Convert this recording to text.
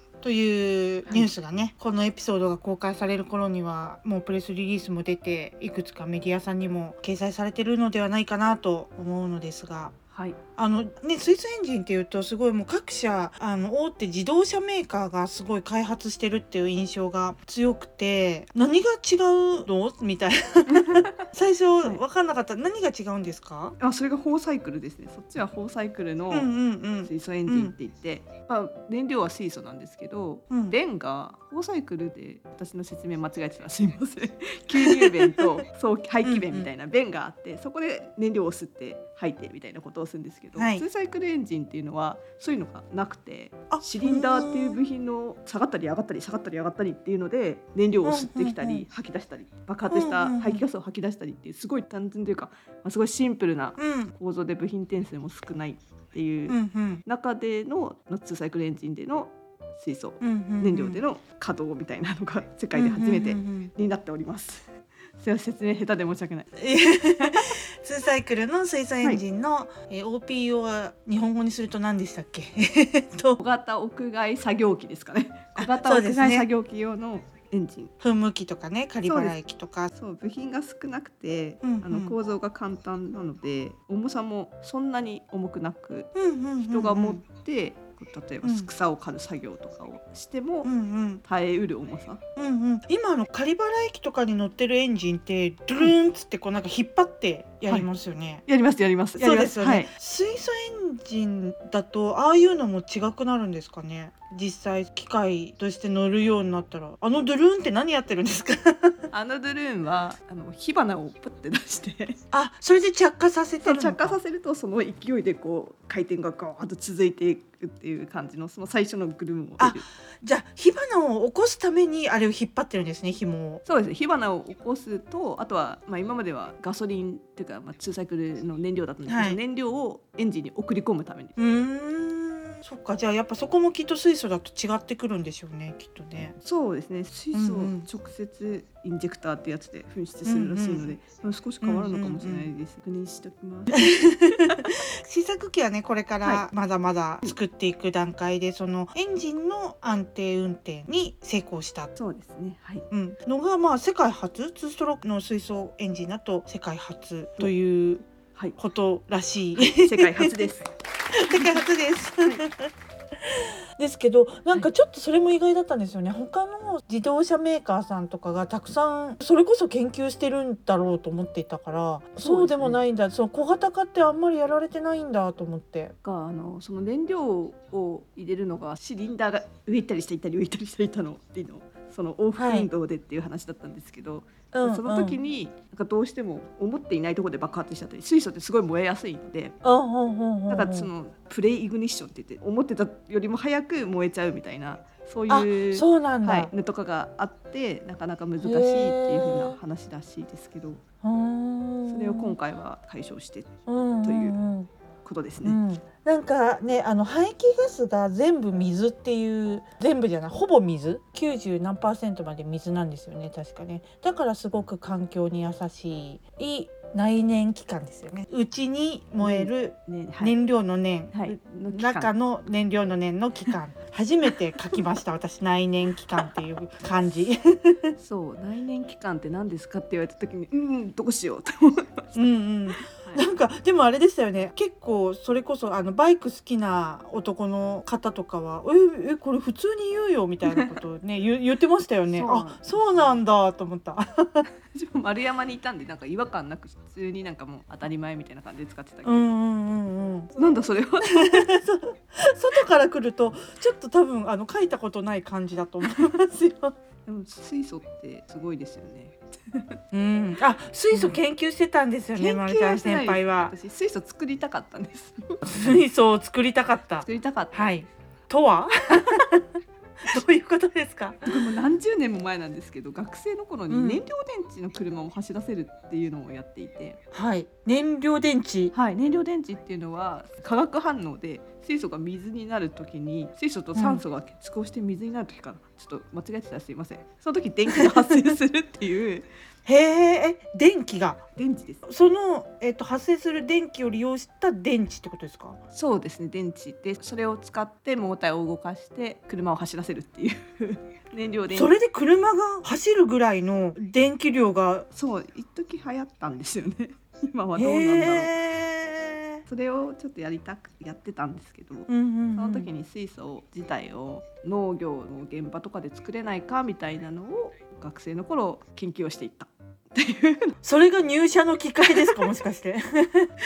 というニュースがね、このエピソードが公開される頃にはもうプレスリリースも出ていくつかメディアさんにも掲載されてるのではないかなと思うのですがはい、あのね、水素エンジンっていうとすごいもう各社あの大手自動車メーカーがすごい開発してるっていう印象が強くて何が違うの みたいな最初い分かんなかった、何が違うんですかあ、それがホーサイクルですね。そっちはホーサイクルのうんうんうん水素エンジンって言って、まあ燃料は水素なんですけど、うんレンがホーサイクルで私の説明間違えてた。すいません。 吸入弁とそう排気弁みたいな弁があって、そこで燃料を吸って吐いてみたいなことをするんですけど、はいツーサイクルエンジンっていうのはそういうのがなくて、あシリンダーっていう部品の下がったり上がったり下がったり上がったりっていうので燃料を吸ってきたうんうんうんり吐き出したり爆発したうんうんうん排気ガスを吐き出したりっていうすごい単純というか、まあ、すごいシンプルなうん構造で部品点数も少ないっていううんうん中でのノッツサイクルエンジンでの水素うんうん燃料での稼働みたいなのが世界で初めてうんうんうんうんになっております。すいません説明下手で申し訳ない。えへへ ツーサイクルの水素エンジンの、えー OPU は日本語にすると何でしたっけ えっと小型屋外作業機ですかね。あ小型そう屋です外ね作業機用のエンジン。噴霧器とかね仮払い機とかそう部品が少なくて、うんうんあの構造が簡単なので重さもそんなに重くなく人人が持って、こう例えばうん草を刈る作業とかをしてもうんうん耐えうる重さ、うんうん、今の仮払い機とかに乗ってるエンジンってドゥルーンっつってこうなんか引っ張ってやりますよね。やりますやりますやそりうまですよね、はい、水素エンジンだとああいうのも違くなるんですかね実際機械として乗るようになったらあのドゥルーンって何やってるんですか あのドゥルーンはあの火花をプッて出してあ それで着火させてそうるのか着火させるとその勢いでこう回転がガーッと続いていくっていう感じのその最初のグルーンをあ得るじゃあ火花を起こすためにあれを引っ張ってるんですね紐を。そうですね火花を起こすとあとは、まあ、今まではガソリンっていうか、まあ、ツーサイクルの燃料だったんですけど、はい燃料をエンジンに送り込むためにうーんそっかじゃあやっぱそこもきっと水素だと違ってくるんでしょうねきっとね。そうですね水素をうんうん直接インジェクターってやつで噴出するらしいので、うんうんまあ少し変わるのかもしれないです、確認しておきます試作機はねこれかはらまだまだ作っていく段階でそのエンジンの安定運転に成功した、 そうですねはいうん、のがまあ世界初ツーストロークの水素エンジンだと世界初というはいことらしい世界初です世界初です。ですけどなんかちょっとそれも意外だったんですよね他の自動車メーカーさんとかがたくさんそれこそ研究してるんだろうと思っていたからそそううですねでもないんだその小型化ってあんまりやられてないんだと思って。があのその燃料を入れるのがシリンダーが上行ったり下行ったり上行ったり下行ったのっていうのをその往復運動でっていう話だったんですけど、うんその時になんかどうしても思っていないところで爆発しちゃったり水素ってすごい燃えやすいのでななんかそのプレイイグニッションって言って思ってたよりも早く燃えちゃうみたいなそうあいうそうなんだ、はい、のとかがあってなかなか難しいっていうふうな話らしいですけどそそれを今回は解消して回といううんことですうね。んなんかねあの排気ガスが全部水っていう全部じゃないほぼ水90何パーセントまで水なんですよね確かねだからすごく環境に優しい内燃機関ですよねうちに燃えるねはい燃料の燃、はいの期間中の燃料の燃の期間はい、初めて書きました 私内燃期間っていう漢字そう内燃期間って何ですかって言われた時にうんどうしようと思いました、うんうんなんかでもあれでしたよね結構それこそあのバイク好きな男の方とかは「ええこれ普通に言うよ」みたいなことを ね言言ってましたよねそうあそうなんだと思った私も丸山にいたんでなんか違和感なく普通になんかもう当たり前みたいな感じで使ってたけど、 うんうんうんうんなんだそれは 外から来るとちょっと多分あの書いたことない感じだと思いますよ。でも水素ってすごいですよねうん、あ水素研究してたんですよね、研ま究るちゃんしてない先輩は私水素作りたかったんです水素を作りたかっ た作りたかった、はいとは どういうことですかこれもう何十年も前なんですけど学生の頃にうん燃料電池の車も走らせるっていうのをやっていて、はい燃料電池はい、燃料電池っていうのは化学反応で水素が水になる時に水素と酸素が結合して水になる時かな、ちょっと間違えてたらすいませんその時電気が発生するっていうへええ電気が 電池ですその、えっと発生する電気を利用した電池ってことですかそうですね電池でそれを使ってモーターを動かして車を走らせるって いう燃料電池それで車が走るぐらいの電気量がそう一時流行ったんですよね 今はへどうなんだろうえそれをちょっとやりたくやってたんですけど、うんうんうんその時に水素自体を農業の現場とかで作れないかみたいなのを学生の頃研究をしていったっていうそれが入社のきっかけですかもしかして